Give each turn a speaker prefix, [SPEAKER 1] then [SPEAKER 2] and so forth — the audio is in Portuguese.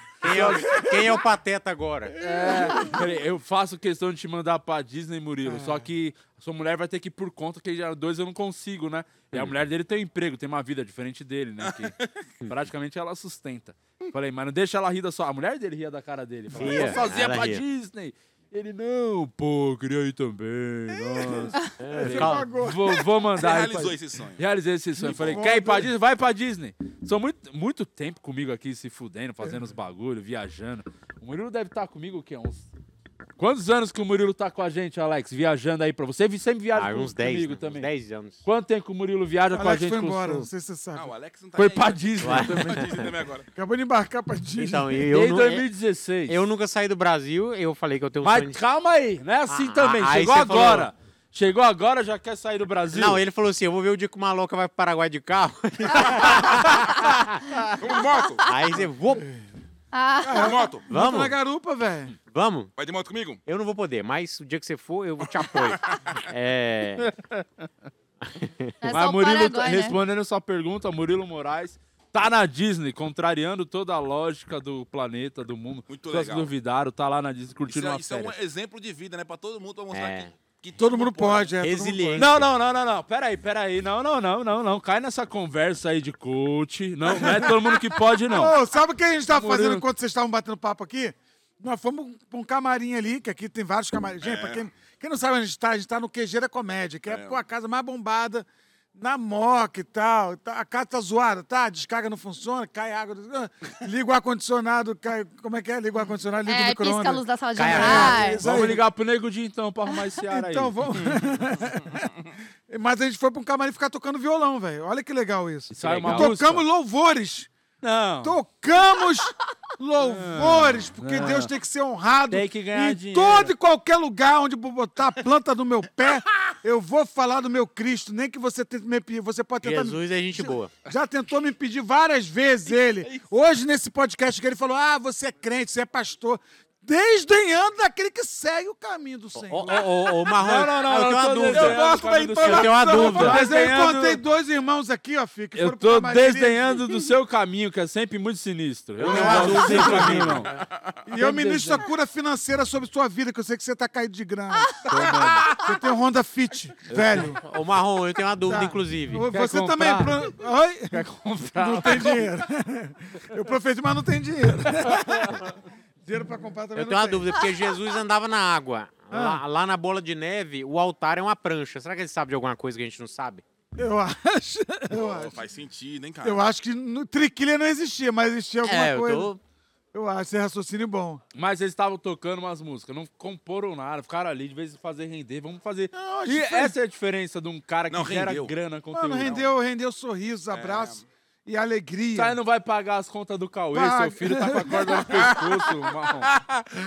[SPEAKER 1] Quem é, o, quem é o pateta agora?
[SPEAKER 2] Falei, É. Eu faço questão de te mandar pra Disney, Murilo.
[SPEAKER 1] É.
[SPEAKER 2] Só que a sua mulher vai ter que ir por conta que já dois eu não consigo, né? E a mulher dele tem um emprego, tem uma vida diferente dele, né? Que praticamente ela sustenta. Falei, mas não deixa ela rir da sua. A mulher dele ria da cara dele. Falei,
[SPEAKER 1] Ria,
[SPEAKER 2] eu sozinha
[SPEAKER 1] ela
[SPEAKER 2] pra
[SPEAKER 1] ria.
[SPEAKER 2] Disney. Ele, não, pô, eu queria ir também. Nossa.
[SPEAKER 1] É, Calma.
[SPEAKER 2] Vou, vou
[SPEAKER 3] Você
[SPEAKER 2] mandar. ele pra
[SPEAKER 3] realizou
[SPEAKER 2] Disney.
[SPEAKER 3] esse sonho.
[SPEAKER 2] Realizei esse sonho. Falei, quer ir pra Disney? Vai pra Disney. São muito, muito tempo comigo aqui se fudendo, fazendo os bagulho, viajando. O Murilo deve estar comigo o quê? Uns. Quantos anos que o Murilo tá com a gente, Alex? Viajando aí pra você? Você sempre viaja
[SPEAKER 1] Ah,
[SPEAKER 2] com-
[SPEAKER 1] uns 10,
[SPEAKER 2] comigo
[SPEAKER 1] né?
[SPEAKER 2] também.
[SPEAKER 1] Uns 10 anos.
[SPEAKER 2] Quanto tempo que o Murilo viaja
[SPEAKER 4] O
[SPEAKER 2] com a
[SPEAKER 4] Alex
[SPEAKER 2] gente?
[SPEAKER 4] foi
[SPEAKER 2] com o
[SPEAKER 4] embora,
[SPEAKER 2] som?
[SPEAKER 4] não sei se você sabe.
[SPEAKER 3] Ah, o Alex não tá
[SPEAKER 2] Foi
[SPEAKER 3] nem
[SPEAKER 2] pra
[SPEAKER 3] aí.
[SPEAKER 2] Disney
[SPEAKER 3] Foi
[SPEAKER 2] também.
[SPEAKER 3] pra Disney também agora.
[SPEAKER 4] Acabou de embarcar pra Disney.
[SPEAKER 1] Então, eu,
[SPEAKER 2] Desde
[SPEAKER 1] nu-
[SPEAKER 2] 2016.
[SPEAKER 1] eu nunca saí do Brasil, eu falei que eu tenho um sonho
[SPEAKER 2] Mas
[SPEAKER 1] de...
[SPEAKER 2] calma aí, não é assim
[SPEAKER 1] Ah,
[SPEAKER 2] também.
[SPEAKER 1] aí
[SPEAKER 2] Chegou
[SPEAKER 1] você
[SPEAKER 2] agora. Chegou agora, já quer sair do Brasil?
[SPEAKER 1] Não, ele falou assim, eu vou ver o dia que o maloca vai pro Paraguai de carro.
[SPEAKER 3] Vamos de moto?
[SPEAKER 1] Aí você, vou,
[SPEAKER 5] Ah,
[SPEAKER 3] Vamos de moto?
[SPEAKER 4] Na
[SPEAKER 1] vamos,
[SPEAKER 4] garupa, velho.
[SPEAKER 1] vamos.
[SPEAKER 3] Vai de moto comigo?
[SPEAKER 1] Eu não vou poder, mas o dia que você for, eu te apoio. é...
[SPEAKER 5] é
[SPEAKER 2] Mas
[SPEAKER 5] só o
[SPEAKER 2] Murilo, tá
[SPEAKER 5] Paraguai, né?
[SPEAKER 2] respondendo sua pergunta, Murilo Moraes tá na Disney, contrariando toda a lógica do planeta, do mundo.
[SPEAKER 3] Muito
[SPEAKER 2] Vocês
[SPEAKER 3] legal.
[SPEAKER 2] duvidaram, tá lá na Disney
[SPEAKER 3] Isso,
[SPEAKER 2] curtindo
[SPEAKER 3] é-
[SPEAKER 2] uma
[SPEAKER 3] isso é um
[SPEAKER 2] férias.
[SPEAKER 3] exemplo de vida, né? Pra todo mundo, pra mostrar
[SPEAKER 1] É.
[SPEAKER 3] que, que
[SPEAKER 4] Todo mundo pode, é. todo mundo
[SPEAKER 1] Resiliente.
[SPEAKER 4] pode.
[SPEAKER 2] Não, não, não, não, não. Peraí, peraí. Não, não, não, não, não. Cai nessa conversa aí de coach. Não, não é todo mundo que pode, não.
[SPEAKER 4] Ô, sabe o que a gente tava
[SPEAKER 2] Murilo.
[SPEAKER 4] fazendo enquanto vocês estavam batendo papo aqui? Nós fomos pra um camarim ali, que aqui tem vários camarins. Gente,
[SPEAKER 2] É.
[SPEAKER 4] pra quem, quem não sabe onde a gente tá, a gente tá no Quejeira Comédia, que é, pô, a casa mais bombada, na moca e tal. Tá- A casa tá zoada, tá? A descarga não funciona, cai água. do- Ah, Liga o ar-condicionado, cai... Como é que é? Liga o ar-condicionado, liga o
[SPEAKER 5] É, pisca a luz
[SPEAKER 4] micro-ondas. É,
[SPEAKER 5] da sala de
[SPEAKER 1] Cai a
[SPEAKER 5] jantar.
[SPEAKER 4] isso
[SPEAKER 2] Vamos
[SPEAKER 4] aí.
[SPEAKER 2] ligar pro Nego Di então pra arrumar esse ar aí.
[SPEAKER 4] Então, vamos... Mas a gente foi pra um camarim ficar tocando violão, velho. Olha que legal isso.
[SPEAKER 2] Sai uma
[SPEAKER 1] Legal.
[SPEAKER 2] música?
[SPEAKER 4] Tocamos louvores.
[SPEAKER 2] Não.
[SPEAKER 4] Tocamos louvores, porque Deus tem que ser honrado.
[SPEAKER 2] Tem que ganhar
[SPEAKER 4] em
[SPEAKER 2] dinheiro.
[SPEAKER 4] todo e qualquer lugar onde bo- botar a planta do meu pé, eu vou falar do meu Cristo, nem que você tente me impedir. Você pode tentar. me-
[SPEAKER 1] Jesus é gente boa.
[SPEAKER 4] Já tentou me impedir várias vezes ele. Hoje, nesse podcast que ele falou: Ah, você é crente, você é pastor. Desdenhando daquele que segue o caminho do Senhor.
[SPEAKER 1] Ô, ô, ô, ô, Marrom,
[SPEAKER 2] Não, não, não,
[SPEAKER 1] eu tenho
[SPEAKER 2] eu tô
[SPEAKER 1] uma dúvida.
[SPEAKER 2] desenhando o caminho do Senhor.
[SPEAKER 1] Eu tenho uma dúvida.
[SPEAKER 4] Mas eu
[SPEAKER 2] Desenhando-
[SPEAKER 4] encontrei dois irmãos aqui, ó, Fica.
[SPEAKER 2] Eu tô desdenhando do seu caminho, que é sempre muito sinistro. Eu não
[SPEAKER 6] é
[SPEAKER 2] gosto
[SPEAKER 6] assim,
[SPEAKER 2] do seu caminho, não.
[SPEAKER 4] E eu ministro a cura financeira sobre sua vida, que eu sei que você tá caído de grana.
[SPEAKER 1] Ah!
[SPEAKER 4] Você tem um Honda Fit, velho. Tá.
[SPEAKER 1] Ô, Marrom, eu tenho uma dúvida, inclusive.
[SPEAKER 2] Quer
[SPEAKER 4] Você
[SPEAKER 2] comprar?
[SPEAKER 4] também. é pro- ah, Oi?
[SPEAKER 2] Quer comprar?
[SPEAKER 4] Não tem dinheiro. Eu profetei, mas não tem dinheiro. Dinheiro pra comprar também não
[SPEAKER 1] Eu tenho
[SPEAKER 4] tem.
[SPEAKER 1] uma
[SPEAKER 4] Ah.
[SPEAKER 1] dúvida, porque Jesus andava na água. Lá, lá na bola de neve, o altar é uma prancha. Será que ele sabe de alguma coisa que a gente não sabe?
[SPEAKER 4] Eu acho. Eu
[SPEAKER 3] Pô,
[SPEAKER 4] acho.
[SPEAKER 3] faz sentido, hein, cara?
[SPEAKER 4] Eu acho que no... triquilha não existia, mas existia alguma
[SPEAKER 1] é,
[SPEAKER 4] coisa.
[SPEAKER 1] eu tô.
[SPEAKER 4] Eu acho, esse é raciocínio bom.
[SPEAKER 2] Mas eles estavam tocando umas músicas, não comporam nada, ficaram ali, de vez em fazer render, vamos fazer.
[SPEAKER 4] Não, acho
[SPEAKER 2] e
[SPEAKER 4] que foi-
[SPEAKER 2] essa é a diferença de um cara que
[SPEAKER 3] Não,
[SPEAKER 2] gera
[SPEAKER 3] rendeu.
[SPEAKER 2] grana conteúdo. É.
[SPEAKER 4] Mano, rendeu, rendeu sorrisos, abraços. e alegria.
[SPEAKER 2] Você aí não vai pagar as contas do Cauê,
[SPEAKER 4] Paga.
[SPEAKER 2] seu filho tá com a corda no pescoço, marrom.